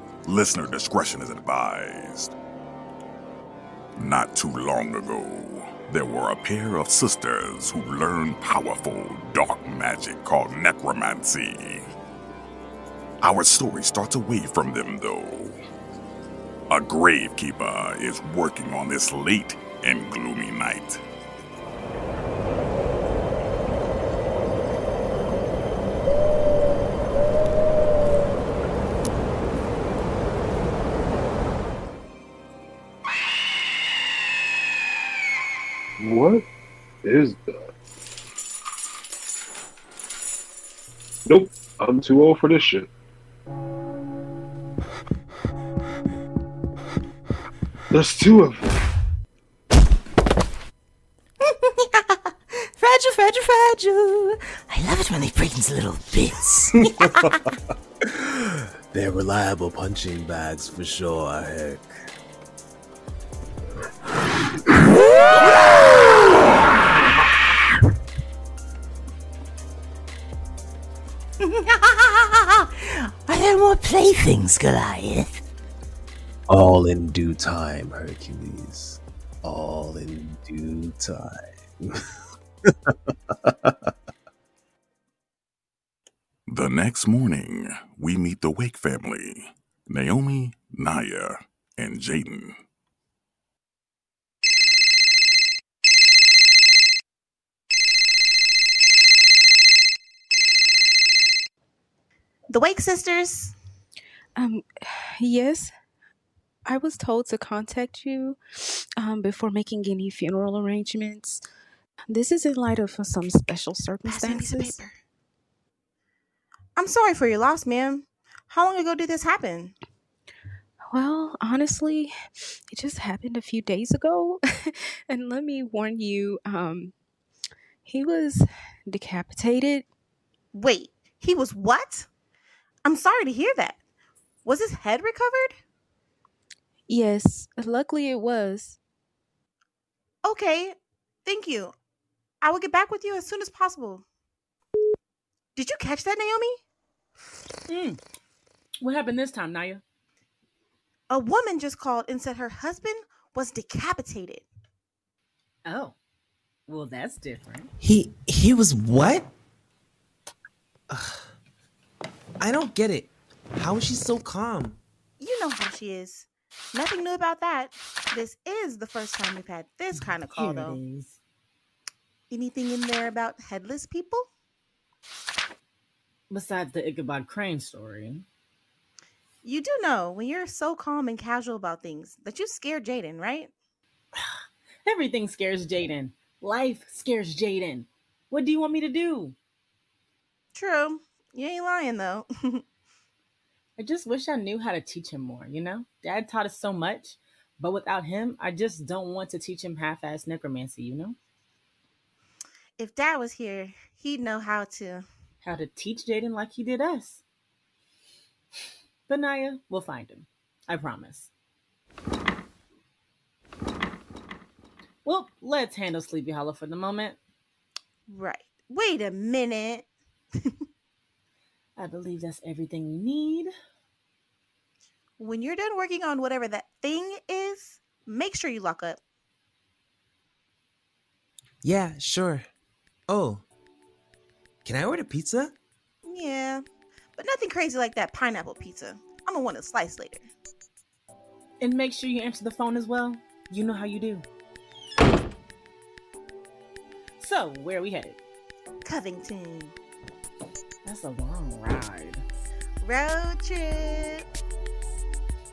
Listener discretion is advised. Not too long ago, there were a pair of sisters who learned powerful dark magic called necromancy. Our story starts away from them, though. A gravekeeper is working on this late and gloomy night. I'm too old for this shit. There's two of them. fragile, fragile, fragile. I love it when they break into little bits. They're reliable punching bags for sure, heck. There more playthings, Goliath? All in due time, Hercules. All in due time. The next morning, we meet the Wake family Naomi, Nyah, and Jaden. The Wake sisters. Um, yes. I was told to contact you um, before making any funeral arrangements. This is in light of some special Pass me a piece of circumstances. I'm sorry for your loss, ma'am. How long ago did this happen? Well, honestly, it just happened a few days ago. and let me warn you, um, he was decapitated. Wait, he was what? I'm sorry to hear that. Was his head recovered? Yes, luckily it was. Okay, thank you. I will get back with you as soon as possible. Did you catch that, Naomi? Mm. What happened this time, Nyah? A woman just called and said her husband was decapitated. Oh, well, that's different. He he was what? Ugh. I don't get it. How is she so calm? You know how she is. Nothing new about that. This is the first time we've had this kind of call, Here though. it is. Anything in there about headless people? Besides the Ichabod Crane story. You do know when you're so calm and casual about things that you scare Jaden, right? Everything scares Jaden. Life scares Jaden. What do you want me to do? True. You ain't lying though. I just wish I knew how to teach him more, you know? Dad taught us so much, but without him, I just don't want to teach him half ass necromancy, you know? if Dad was here, he'd know how to. How to teach Jaden like he did us. But Nyah, we'll find him. I promise. Well, let's handle Sleepy Hollow for the moment. Right. Wait a minute. I believe that's everything we need. When you're done working on whatever that thing is, make sure you lock up. Yeah, sure. Oh, can I order pizza? Yeah, but nothing crazy like that pineapple pizza. I'm gonna want a slice later. And make sure you answer the phone as well. You know how you do. So, where are we headed? Covington. That's a long ride. Road trip.